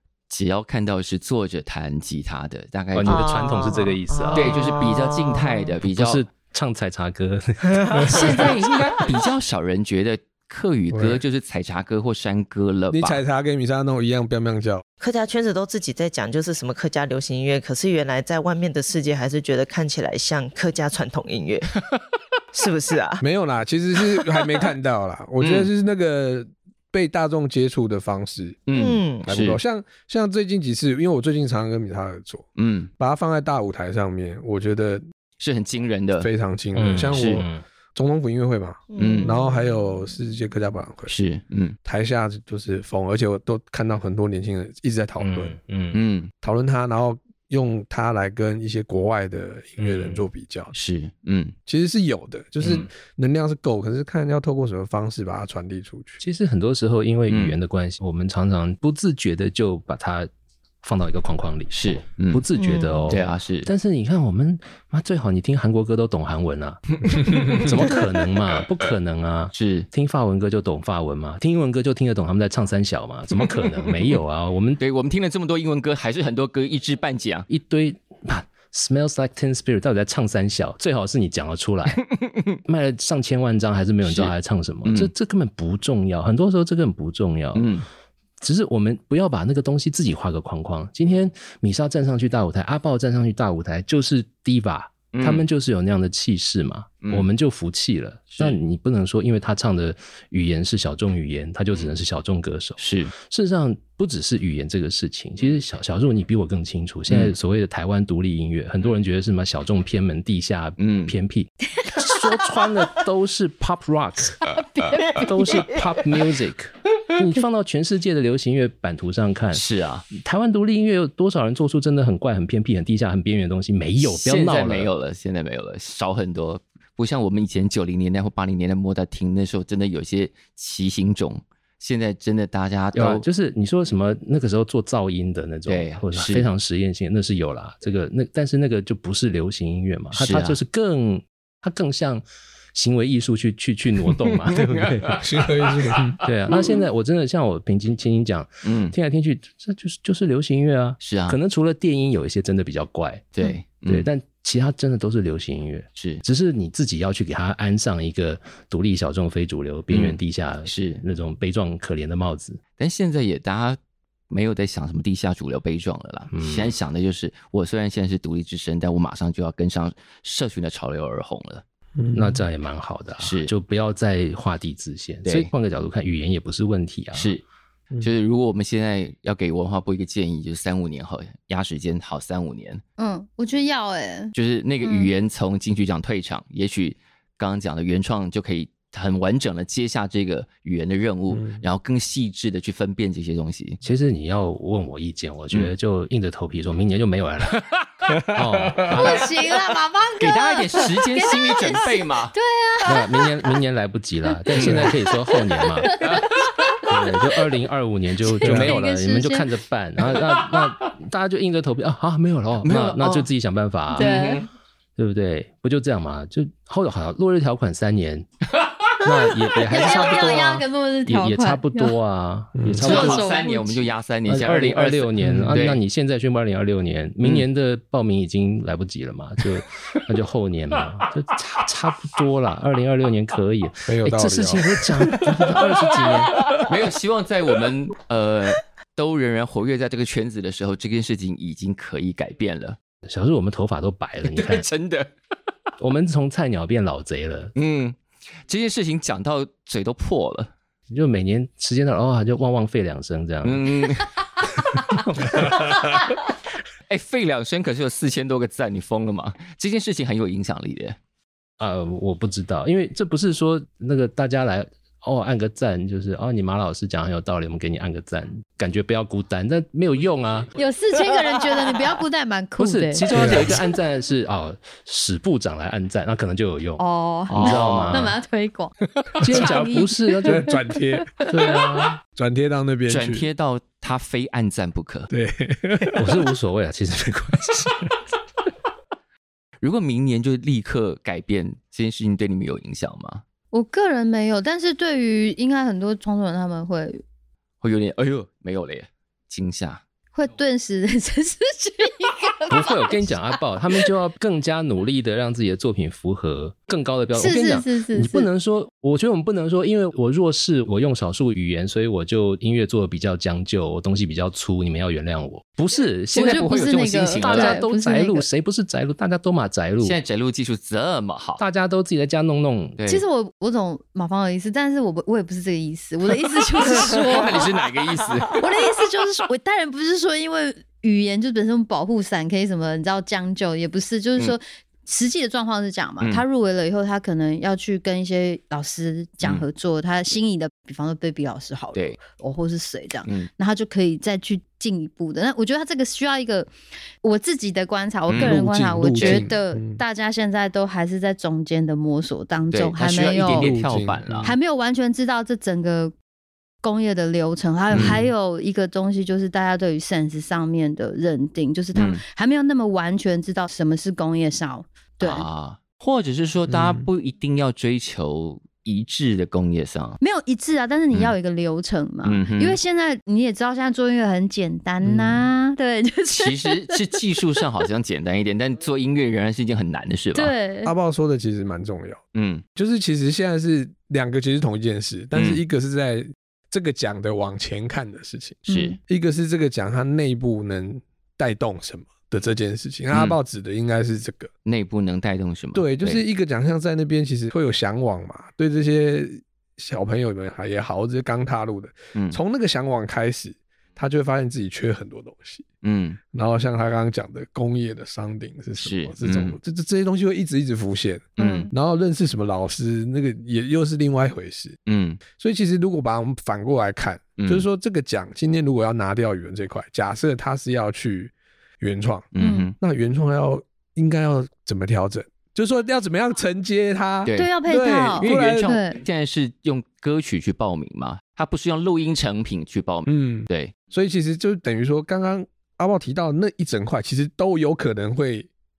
只要看到是坐着弹吉他的，大概哦，你就的传统是这个意思啊？哦对，就是比较静态的，比不较是唱采茶歌， 现在应该比较少人觉得客语歌对就是采茶歌或山歌了吧？你采茶跟米莎弄一样，彪彪叫。客家圈子都自己在讲，就是什么客家流行音乐，可是原来在外面的世界还是觉得看起来像客家传统音乐，是不是 啊？没有啦，其实是还没看到啦。我觉得是那个被大众接触的方式嗯嗯，还不够。是像像最近几次，因为我最近常常跟米莎合作，嗯，把它放在大舞台上面，我觉得是很惊人的，非常惊人。嗯像是我嗯总统府音乐会嘛，嗯然后还有世界客家博览会，是嗯台下就是疯，而且我都看到很多年轻人一直在讨论嗯嗯，嗯讨论它，然后用它来跟一些国外的音乐人嗯做比较，是嗯其实是有的，就是嗯能量是够，可是看要透过什么方式把它传递出去。其实很多时候因为语言的关系，我们常常不自觉的就把它放到一个框框里，是嗯不自觉的哦。对啊是，但是你看，我们妈最好你听韩国歌都懂韩文 啊，怎么可能嘛？不可能啊！是听法文歌就懂法文嘛，听英文歌就听得懂他们在唱三小嘛？怎么可能？没有啊！我们对我们听了这么多英文歌，还是很多歌一知半解啊。一堆啊，Smells Like Teen Spirit 到底在唱三小？最好是你讲得 出来，卖了上千万张还是没有人知道他在唱什么，嗯这这根本不重要。很多时候这根本不重要，嗯，只是我们不要把那个东西自己画个框框。今天米莎站上去大舞台，阿豹站上去大舞台就是 diva，、嗯他们就是有那样的气势嘛，嗯我们就服气了。是那你不能说因为他唱的语言是小众语言，他就只能是小众歌手。是事实上，不只是语言这个事情，嗯其实小小入你比我更清楚。现在所谓的台湾独立音乐，很多人觉得是什么小众偏门、地下、嗯偏僻，说穿了都是 pop rock，都是 pop music。你放到全世界的流行乐版图上看，是啊，台湾独立音乐有多少人做出真的很怪、很偏僻、很地下、很边缘的东西？没有，不要现闹在了。没有了，现在没有了，少很多。不像我们以前九零年代或八零年代末代听，那时候真的有些奇形种，现在真的大家有啊，都就是你说什么那个时候做噪音的那种，对或者是非常实验性，那是有啦。这个那但是那个就不是流行音乐嘛，它是啊它就是更它更像行为艺术去去去挪动 嘛， 对不 对？行为艺术，对啊。那现在我真的像我平均轻轻讲，嗯听来听去，这就是就是流行音乐啊。是啊，可能除了电音有一些真的比较怪，对对，嗯但其他真的都是流行音乐。是只是你自己要去给它安上一个独立小众、非主流、边缘地下、嗯是那种悲壮可怜的帽子。但现在也大家没有在想什么地下主流悲壮了啦，嗯现在想的就是，我虽然现在是独立之身，但我马上就要跟上社群的潮流而红了。 那 这样也蛮好的、啊，嗯是就不要再画地自限。对所以换个角度看，语言也不是问题啊。，是，就是如果我们现在要给文化部一个建议，就是三五年后压时间好三五年，嗯，我觉得要哎、就是那嗯个语言从金曲奖退场，也许刚刚讲的原创就可以。很完整的接下这个语言的任务，嗯然后更细致的去分辨这些东西。其实你要问我意见，我觉嗯得就硬着头皮说明年就没有人了。 哦，不行啦，马邦给哥，大家一点时间心理准备嘛。对，那明年明年来不 及了，但现在可以说后年嘛。对，就二零二五年就就没有给了，一个时你间们就看着办。然后那那大家就硬着头皮啊啊没有了 哦，没有了那那就哦自己想办法、啊。对，对不对？不就这样嘛？就后好像落日条款三年，那也也还 是差不多要啊要个，落日条款也也差不多啊，也差差不不措多。手多三年，不及我们就压三年，现在二二零零二二嗯六年啊，对那你现在宣布二零二六年，明年的报名已经来不及了嘛？就那就后年嘛，就差差不多啦。二零二六年可以，很有哎道理这哦事情我讲二十几年，没有希望在我们呃都仍然活跃在这个圈子的时候，这件事情已经可以改变了。小时候我们头发都白了，你看对，， 真的，我们从菜鸟变老贼了。嗯，这件事情讲到嘴都破了，就每年时间到了，哦，就汪汪吠两声这样。嗯。 哎，费两声可是有四千多个赞，你疯了吗？这件事情很有影响力的，呃啊，我不知道，因为这不是说那个大家来哦按个赞，就是哦你马老师讲很有道理，我们给你按个赞，感觉不要孤单，但没有用啊。有四千个人觉得你不要孤单，蛮酷不的是，欸。其中有一个按赞是哦史部长来按赞，那可能就有用。哦，你知道吗那我们要推广，今天假如不是，那就 转贴，对啊。转贴到那边转去。贴到他非暗赞不可。对，我是无所谓啊，其实没关系。如果明年就立刻改变这件事情，对你们有影响吗？我个人没有，但是对于应该很多创作人他们会会有点哎呦没有了耶，惊吓。会顿时 真是去一不个会，我跟你讲，啊阿豹他们就要更加努力的让自己的作品符合更高的标准。是我跟你是讲，是是，你不是能说，我觉得我们不能说，因为我弱势，我用少数语言，所以我就音乐做的比较将就，我东西比较粗，你们要原谅我。不是，现在就不不会有是这种那心个情大了，家大家不都是宅那路，个谁不是宅路？大家都嘛宅路现，在宅录技术这么好，大家都自己在家弄弄。对，，其实我我懂马芳的意思，但是我不我也不是这个意思，我的意思就是说 看你是哪个意思？ 我的意思就是说，我当然不是说因为语言就本身有保护伞可以什么，你知道将就也不是，就是说。实际的状况是这样嘛？嗯他入围了以后，他可能要去跟一些老师讲合作，他心仪的，比方说 baby 老师好了，嗯对，哦，或是谁这样， 嗯那他就可以再去进一步的。那我觉得他这个需要一个我自己的观察，我嗯个人观察，路我径觉路径得嗯大家现在都还是在中间的摸索当对，中，他还需要没有一点点跳板啊啦。还没有完全知道这整个工业的流程，还有、嗯还有一个东西就是大家对于 sense 上面的认定，就是他们嗯还没有那么完全知道什么是工业烧。对，啊，或者是说大家不一定要追求一致的工业上，没有一致啊，但是你要有一个流程嘛。嗯哼因为现在你也知道，现在做音乐很简单呐、 对，就是其实是技术上好像简单一点，但做音乐仍然是一件很难的事吧？，对阿豹说的其实蛮重要，嗯就是其实现在是两个，其实同一件事，但是嗯一个是在这个奖的往前看的事情，是嗯一个是这个奖它内部能带动什么的这件事情。嗯那阿豹指的应该是这个，内部能带动什么？对，就是一个奖项在那边其实会有向往嘛，对这些小朋友们还也好，或者是刚踏入的，嗯从那个向往开始，他就会发现自己缺很多东西。嗯然后像他刚刚讲的工业的商顶是什么，是这种、嗯这这这些东西会一直一直浮现。嗯嗯然后认识什么老师，那个也又是另外一回事。嗯所以其实如果把我们反过来看，嗯就是说这个奖今天如果要拿掉语文这块，假设他是要去原创，嗯那原创要应该要怎么调整？就是说要怎么样承接它？哼，对对，啊要配对套因为。原创对现在是用歌曲去报名嘛，它不是用录音成品去报名。嗯，对，所以其实就等于说刚刚阿豹提到的那一整块，其实都有可能会